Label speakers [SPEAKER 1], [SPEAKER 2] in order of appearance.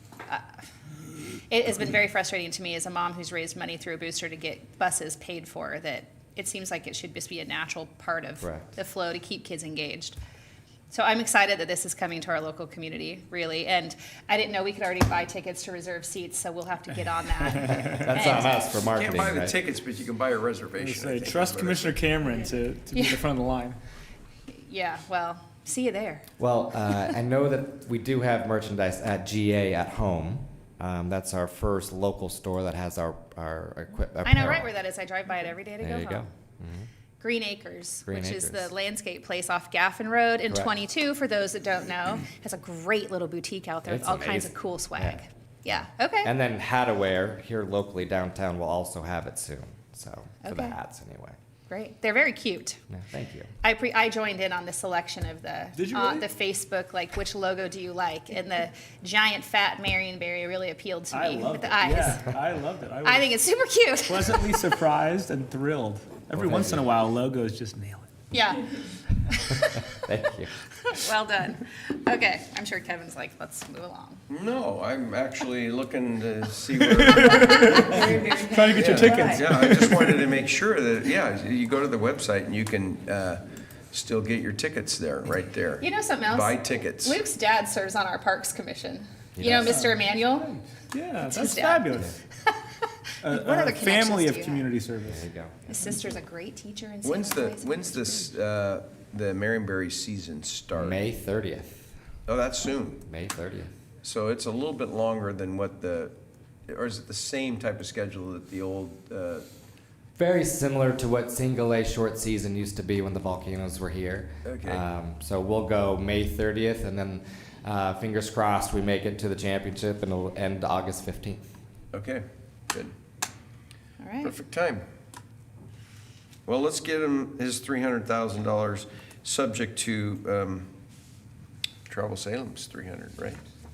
[SPEAKER 1] uh, it has been very frustrating to me as a mom who's raised money through a booster to get buses paid for that it seems like it should just be a natural part of
[SPEAKER 2] Correct.
[SPEAKER 1] the flow to keep kids engaged. So I'm excited that this is coming to our local community, really. And I didn't know we could already buy tickets to reserve seats, so we'll have to get on that.
[SPEAKER 2] That's on us for
[SPEAKER 3] You can't
[SPEAKER 2] marketing,
[SPEAKER 3] buy the
[SPEAKER 2] right?
[SPEAKER 3] tickets, but you can buy a reservation. I
[SPEAKER 4] Say,
[SPEAKER 3] think, is
[SPEAKER 4] trust
[SPEAKER 3] what it-
[SPEAKER 4] Commissioner Cameron to, to be in the front of the line.
[SPEAKER 1] Yeah, well, see you there.
[SPEAKER 2] Well, uh, I know that we do have merchandise at GA at home. Um, that's our first local store that has our, our equipment.
[SPEAKER 1] I know right where that is. I drive by it every day to
[SPEAKER 2] There
[SPEAKER 1] go
[SPEAKER 2] you
[SPEAKER 1] home.
[SPEAKER 2] go.
[SPEAKER 1] Green Acres,
[SPEAKER 2] Green
[SPEAKER 1] which is the
[SPEAKER 2] Acres.
[SPEAKER 1] landscape place off Gaffin Road in
[SPEAKER 2] Correct.
[SPEAKER 1] 22, for those that don't know, has a great little boutique out there with
[SPEAKER 2] It's
[SPEAKER 1] all kinds of
[SPEAKER 2] amazing.
[SPEAKER 1] cool swag. Yeah, okay.
[SPEAKER 2] And then Hadaware here locally downtown will also have it soon. So for the
[SPEAKER 1] Okay.
[SPEAKER 2] hats anyway.
[SPEAKER 1] Great. They're very cute.
[SPEAKER 2] Yeah, thank you.
[SPEAKER 1] I pre I joined in on the selection of the
[SPEAKER 4] Did you
[SPEAKER 1] uh,
[SPEAKER 4] really?
[SPEAKER 1] the Facebook like which logo do you like and the giant fat Marionberry really appealed to
[SPEAKER 4] I
[SPEAKER 1] me
[SPEAKER 4] love
[SPEAKER 1] with
[SPEAKER 4] it.
[SPEAKER 1] the eyes.
[SPEAKER 4] Yeah, I loved it.
[SPEAKER 1] I
[SPEAKER 4] I was
[SPEAKER 1] think it's super cute.
[SPEAKER 4] pleasantly surprised and thrilled. Every
[SPEAKER 2] Well,
[SPEAKER 4] once
[SPEAKER 2] thank
[SPEAKER 4] in a
[SPEAKER 2] you.
[SPEAKER 4] while, logos just nail it.
[SPEAKER 1] Yeah,
[SPEAKER 2] Thank you.
[SPEAKER 1] well done. Okay, I'm sure Kevin's like, let's move along.
[SPEAKER 3] No, I'm actually looking to see where.
[SPEAKER 4] Trying to get your tickets.
[SPEAKER 3] Yeah, I just wanted to make sure that, yeah, you go to the website and you can uh, still get your tickets there, right there.
[SPEAKER 1] You know something else?
[SPEAKER 3] Buy tickets.
[SPEAKER 1] Luke's dad serves on our Parks Commission. You know, Mr. Emanuel.
[SPEAKER 4] Yeah, that's
[SPEAKER 1] Tuesday.
[SPEAKER 4] fabulous. A-
[SPEAKER 1] What other
[SPEAKER 4] a Family
[SPEAKER 1] connections
[SPEAKER 4] of
[SPEAKER 1] do you
[SPEAKER 4] community service.
[SPEAKER 2] There you go.
[SPEAKER 1] His sister's a great teacher in.
[SPEAKER 3] When's
[SPEAKER 1] Salem
[SPEAKER 3] the,
[SPEAKER 1] Heights.
[SPEAKER 3] when's this, uh, the Marionberry season start?
[SPEAKER 2] May 30th.
[SPEAKER 3] Oh, that's soon.
[SPEAKER 2] May 30th.
[SPEAKER 3] So it's a little bit longer than what the, or is it the same type of schedule that the old, uh,
[SPEAKER 2] Very similar to what single A short season used to be when the volcanoes were here.
[SPEAKER 3] Okay.
[SPEAKER 2] Um, so we'll go May 30th, and then uh, fingers crossed we make it to the championship, and it'll end August 15th.
[SPEAKER 3] okay, good.
[SPEAKER 1] All right.
[SPEAKER 3] Perfect time. Well, let's get him his three hundred thousand dollars, subject to, um, Travel Salem's three hundred, right?